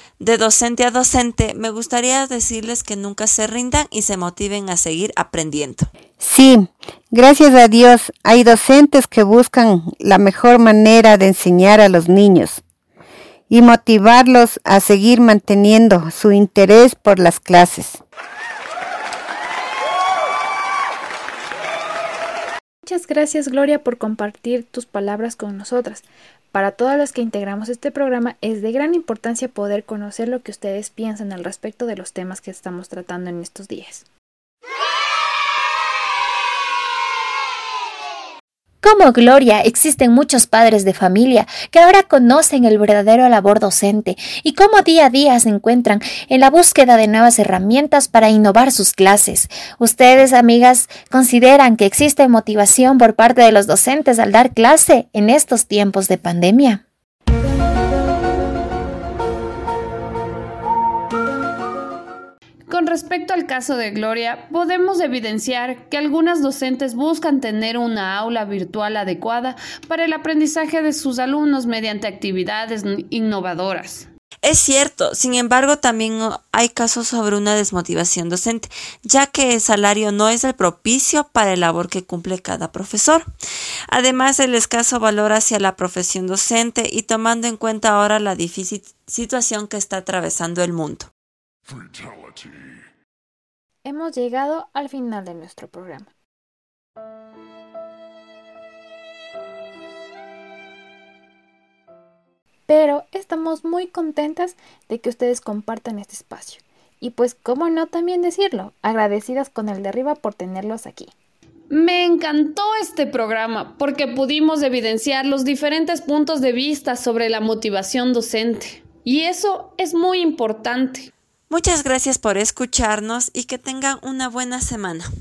de docente a docente, me gustaría decirles que nunca se rindan y se motiven a seguir aprendiendo. Sí, gracias a Dios hay docentes que buscan la mejor manera de enseñar a los niños y motivarlos a seguir manteniendo su interés por las clases. Muchas gracias Gloria por compartir tus palabras con nosotras. Para todas las que integramos este programa es de gran importancia poder conocer lo que ustedes piensan al respecto de los temas que estamos tratando en estos días. Como Gloria, existen muchos padres de familia que ahora conocen el verdadero labor docente y cómo día a día se encuentran en la búsqueda de nuevas herramientas para innovar sus clases. ¿Ustedes, amigas, consideran que existe motivación por parte de los docentes al dar clase en estos tiempos de pandemia? Con respecto al caso de Gloria, podemos evidenciar que algunas docentes buscan tener una aula virtual adecuada para el aprendizaje de sus alumnos mediante actividades innovadoras. Es cierto, sin embargo, también hay casos sobre una desmotivación docente, ya que el salario no es el propicio para el labor que cumple cada profesor. Además, el escaso valor hacia la profesión docente y tomando en cuenta ahora la difícil situación que está atravesando el mundo. Hemos llegado al final de nuestro programa. Pero estamos muy contentas de que ustedes compartan este espacio. Y pues, cómo no también decirlo, agradecidas con el de arriba por tenerlos aquí. Me encantó este programa porque pudimos evidenciar los diferentes puntos de vista sobre la motivación docente. Y eso es muy importante. Muchas gracias por escucharnos y que tengan una buena semana.